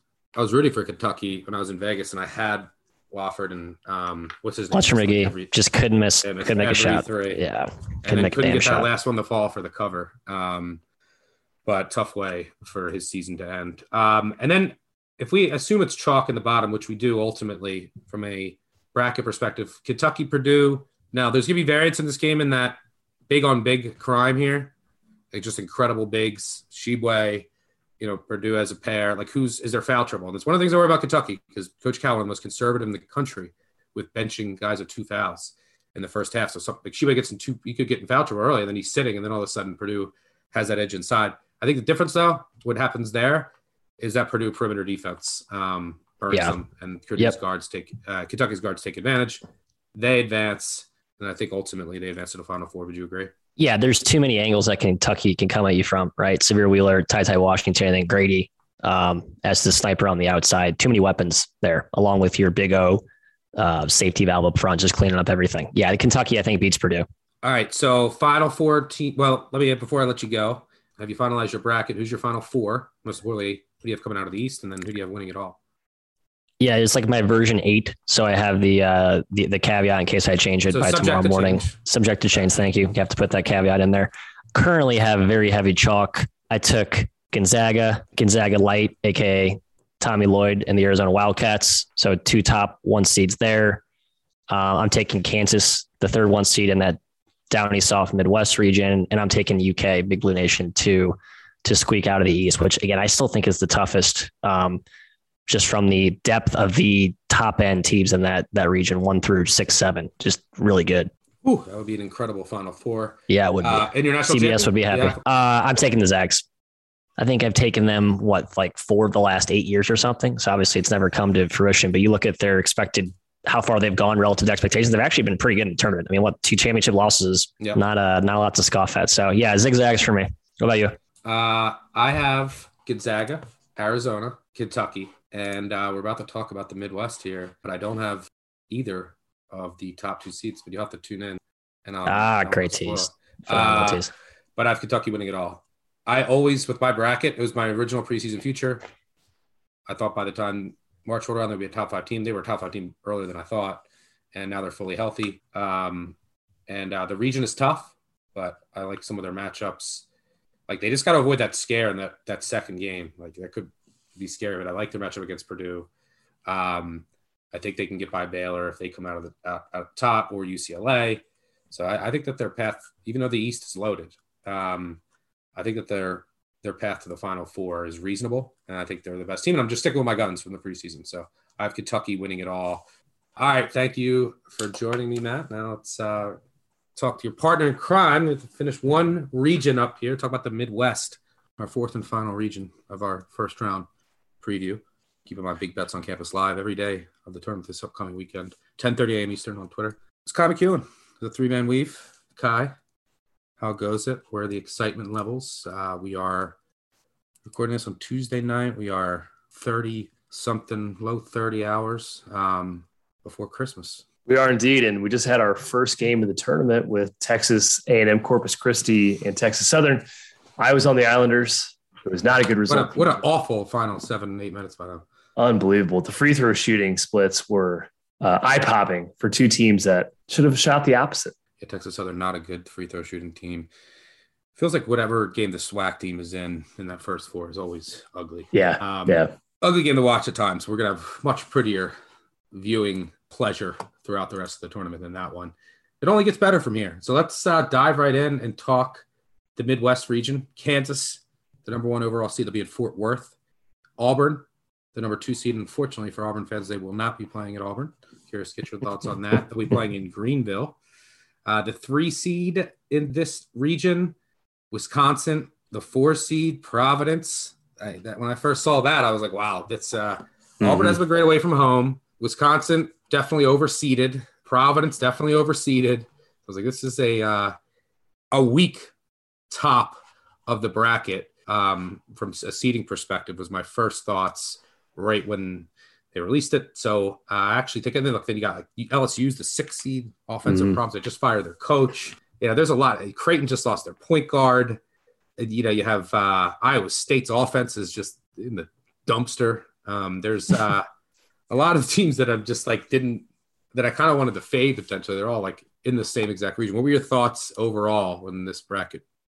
I was rooting for Kentucky when I was in Vegas, and I had Wofford and um, what's his name? Like every- just couldn't miss. Couldn't make a shot. three. Yeah, and couldn't make couldn't get shot. that last one to fall for the cover. Um, but tough way for his season to end. Um, and then if we assume it's chalk in the bottom, which we do ultimately from a bracket perspective, Kentucky, Purdue. Now there's gonna be variance in this game in that big on big crime here. Like just incredible bigs. Tshiebwe, you know, Purdue as a pair. Like who's is there foul trouble? And it's one of the things I worry about Kentucky because Coach Cowan was conservative in the country with benching guys with two fouls in the first half. So something like Tshiebwe gets in two, he could get in foul trouble early, and then he's sitting, and then all of a sudden Purdue has that edge inside. I think the difference though, what happens there, is that Purdue perimeter defense um, burns Yeah. them, and Purdue's Yep. guards take uh, Kentucky's guards take advantage. They advance, and I think ultimately they advance to the Final Four. Would you agree? Yeah, there's too many angles that Kentucky can come at you from, right? Sahvir Wheeler, Ty Ty Washington, and then Grady um, as the sniper on the outside. Too many weapons there, along with your big O uh, safety valve up front, just cleaning up everything. Yeah, Kentucky, I think, beats Purdue. All right, so Final Four team. Well, let me before I let you go. Have you finalized your bracket? Who's your Final Four? Most importantly, who do you have coming out of the East, and then who do you have winning it all? Yeah, it's like my version eight. So I have the uh, the, the caveat in case I change it So by tomorrow to morning. change. Subject to change. Thank you. You have to put that caveat in there. Currently have very heavy chalk. I took Gonzaga, Gonzaga Light, aka Tommy Lloyd, and the Arizona Wildcats. So two top one seeds there. Uh, I'm taking Kansas, the third one seed in that Downey Soft Midwest region, and I'm taking the UK Big Blue Nation to to squeak out of the East, which again I still think is the toughest. Um, just from the depth of the top end teams in that that region, one through six, seven, just really good. Ooh, that would be an incredible Final Four. Yeah, it would be. Uh, and your national CBS would be happy. Yeah. Uh, I'm taking the Zags. I think I've taken them what like four of the last eight years or something. So obviously it's never come to fruition. But you look at their expected how far they've gone relative to expectations. They've actually been pretty good in the tournament. I mean, what two championship losses? Yep. Not a not a lot to scoff at. So yeah, zigzags for me. What about you? Uh, I have Gonzaga, Arizona, Kentucky, and uh, we're about to talk about the Midwest here, but I don't have either of the top two seats. But you have to tune in. And I'll, Ah, I'll great tease. Uh, but I have Kentucky winning it all. I always, with my bracket, it was my original preseason future. I thought by the time March rolled around, there'd be a top five team. They were a top five team earlier than I thought, and now they're fully healthy. Um, and uh, the region is tough, but I like some of their matchups. Like they just got to avoid that scare in that that second game. Like that could be scary, but I like their matchup against Purdue. Um, I think they can get by Baylor if they come out of the out, top or UCLA. So I, I think that their path, even though the East is loaded, um, I think that their their path to the Final Four is reasonable, and I think they're the best team. And I'm just sticking with my guns from the preseason. So I have Kentucky winning it all. All right, thank you for joining me, Matt. Now let's uh, talk to your partner in crime. Let's finish one region up here. Talk about the Midwest, our fourth and final region of our first round preview. Keeping my big bets on campus live every day of the tournament this upcoming weekend, 10:30 a.m. Eastern on Twitter. It's Ky McKeon, the three man weave. Ky, how goes it? Where are the excitement levels? Uh, we are recording this on Tuesday night. We are 30 something, low 30 hours um, before Christmas. We are indeed, and we just had our first game of the tournament with Texas A&M Corpus Christi and Texas Southern. I was on the Islanders. It was not a good What, a, result. what an awful final seven, eight minutes by them. Unbelievable. The free throw shooting splits were uh, eye popping for two teams that should have shot the opposite. Yeah, Texas Southern, not a good free throw shooting team. Feels like whatever game the SWAC team is in in that first four is always ugly. Yeah, Um, yeah. ugly game to watch at times. We're gonna have much prettier viewing pleasure throughout the rest of the tournament than that one. It only gets better from here. So let's uh, dive right in and talk the Midwest region. Kansas, the number one overall seed, will be at Fort Worth. Auburn, the number two seed. Unfortunately for Auburn fans, they will not be playing at Auburn. Curious, to get your thoughts on that. They'll be playing in Greenville. Uh, the three seed in this region, Wisconsin. The four seed, Providence. I, that, when I first saw that, I was like, wow, that's uh, Auburn has been great away from home. Wisconsin definitely overseeded. Providence definitely overseeded. I was like, this is a uh, a weak top of the bracket um, from a seeding perspective. Was my first thoughts right when they released it. So uh, I actually think, and then look, then you got like LSU's the six seed offensive Mhm. problems. They just fired their coach. You know, there's a lot. Creighton just lost their point guard. And, you know, you have uh, Iowa State's offense is just in the dumpster. Um, there's uh, a lot of teams that have just like didn't that I kind of wanted to fade potentially. They're all like in the same exact region. What were your thoughts overall when this bracket